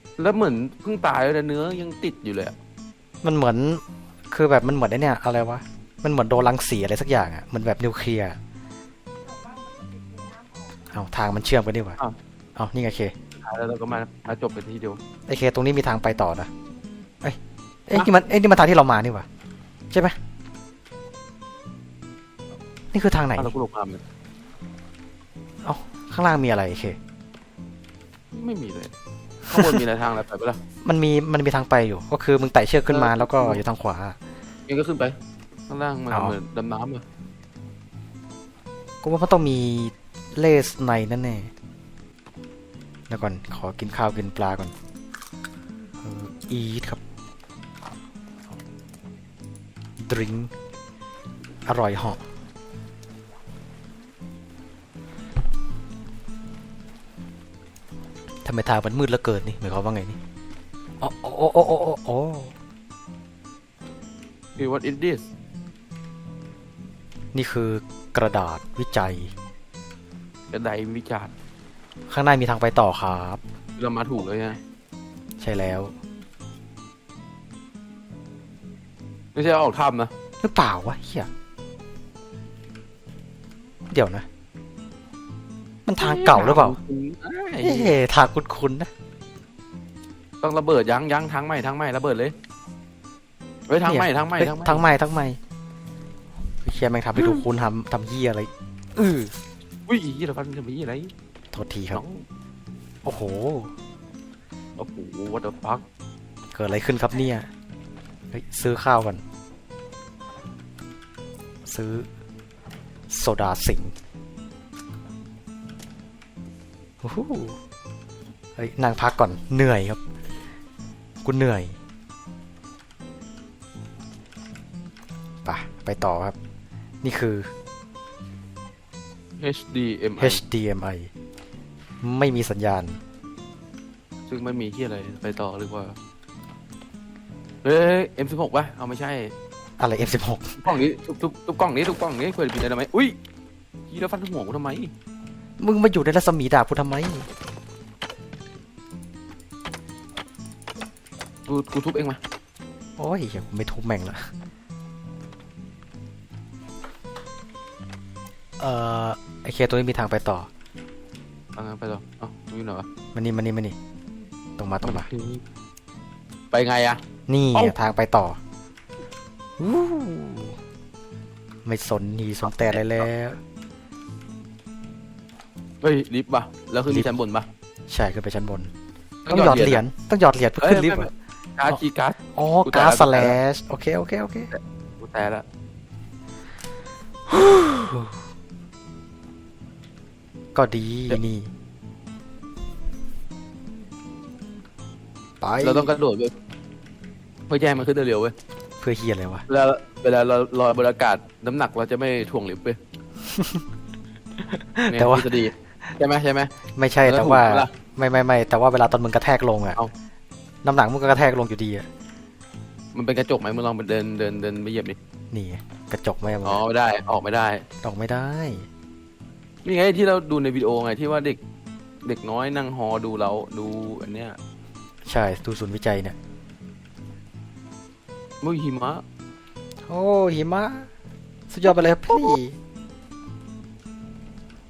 แล้วเหมือนเพิ่งตายแล้วเนื้อยังติดอยู่เลยอะมันเหมือน คือแบบมันเหมือนไอ้เนี่ยอะไรวะ มันเหมือนโดนรังสีอะไรสักอย่างอะ่ะมันแบบนิวเคลียร์เอาทางมันเชื่อมกันดีกว่าเอานี่ไงเค ตายแล้วเราก็มามาจบเป็นทีเดียวไอเคตรงนี้มีทางไปต่อนะเอ้ยเอ้ยนี่มันเอ้ยนี่มันทางที่เรามานี่หว่าใช่ไหมนี่คือทางไหน อ้าวแล้วกูหลงทางเลยข้างล่างมีอะไรไอเค ไม่มีเลยข้างบนมีอะไรทางอะไรไปปะล่ะมันมีมันมีทางไปอยู่ ก็คือมึงไต่เชือกขึ้นมาแล้วก็อยู่ทางขวา ยังก็ขึ้นไปข้างล่างมันเอา เหมือนดำน้ำเลยกูว่ามันต้องมีเลสในนั่นแน่ เดี๋ยวก่อน ขอกินข้าวกินปลาก่อนอีทครับดริงอร่อยเหาะทำไมทางมันมืดเหลือเกินนี่หมายความว่าไงนี่อ๋อโอ้โอ้โอ้โอ้โอ้คือ what is this นี่คือกระดาษวิจัยกระไดวิจารณ์ ข้างในมีทางไปต่อครับ เรามาถูกเลยนะใช่แล้ว ไม่ใช่เอาออกถ้ำนะหรือเปล่าวะเฮียเดี๋ยวนะ มันทางเก่าหรือเปล่าเอ้ยเอ๊ะทางคุ้นๆนะ ต้องระเบิดยังยังทางใหม่ทางใหม่ระเบิดเลยเฮ้ยทางใหม่ทางใหม่เอ้ยทางใหม่ทางใหม่ทางใหม่เฮียแม่งทำไปดูคุ้นทำทำเฮียอะไรเอออุ้ยยี่เราฟันทำยี่อะไร โทษทีครับน้องโอ้โห โอ้โห what the fuck เกิดอะไรขึ้นครับเนี่ย เฮ้ย ซื้อข้าวก่อนซื้อ โซดาสิงห์โอ้โหเฮ้ยนั่งพักก่อน เหนื่อยครับ กูเหนื่อยไปไปต่อครับ นี่คือ HDMI HDMI ไม่มีสัญญาณ ซึ่งไม่มีที่อะไรไปต่อหรือว่า เฮ้ย M16 ป่ะ เอาไม่ใช่อะไร F16 กล่องนี้ทุบทุบทุบกล่องนี้ทุบกล่องนี้เพื่อปิดได้ไหมอุ้ยยี่แล้วฟันทุกหัวกูทำไม มึงมาอยู่ในรัศมีดาบกูทำไม กูกูทุบเองมาโอ้ยอย่ากูไม่ทุบแม่งละเอ่อไอเคตัวนี้มีทางไปต่อ เอางั้นไปต่อเอ้าดูอยู่ไหนวะมานี่มานี่มานี่ตรงมาตรงมา ไปไงอะ นี่เอ้า ทางไปต่อวู้ไม่สนนีสนแต่อะไรแล้ว เฮ้ยลิฟต์ป่ะแล้วคือลิมีฟต์ ชั้นบนป่ะใช่ขึ้นไปชั้นบน ต้องหยอดเหรียญต้องหยอดเหรียญเพื่อขึ้นลิฟต์เหรอการ์ดคีย์การ์ด อ๋อกูตายการ์ดแล้ว สแลชโอเคโอเคโอเค กูแต่ละ ก็ดีนี่ ไปเราต้องกระโดดเว้ยเพื่อแย่งมันขึ้นได้เร็วเว้ยเพื่อเฮียอะไรวะเวลาเวลาเราลอยบนอากาศน้ำหนักเราจะไม่ถ่วงลิฟต์เว้ยเนี่ยแต่ว่าทฤษฎีใช่ไหมใช่ไหมไม่ใช่แล้วแต่ว่าถูกปะล่ะไม่ไม่ไม่แต่ว่าเวลาตอนมึงกระแทกลงอะเอ้าน้ำหนักมึงก็กระแทกลงอยู่ดีอะมันเป็นกระจกไหมมึงลองไปเดินเดินเดินไปเหยียบดินี่ไงกระจกไม่เอาอ๋อไม่ได้ออกไม่ได้ออกไม่ได้ นี่ไงที่เราดูในวิดีโอไงที่ว่าเด็กเด็กน้อยนั่งฮอดูเราดูอันเนี้ยใช่ดูศูนย์วิจัยเนี่ยมุ้ยหิมะโอ้หิมะสุดยอดไปเลยครับพี่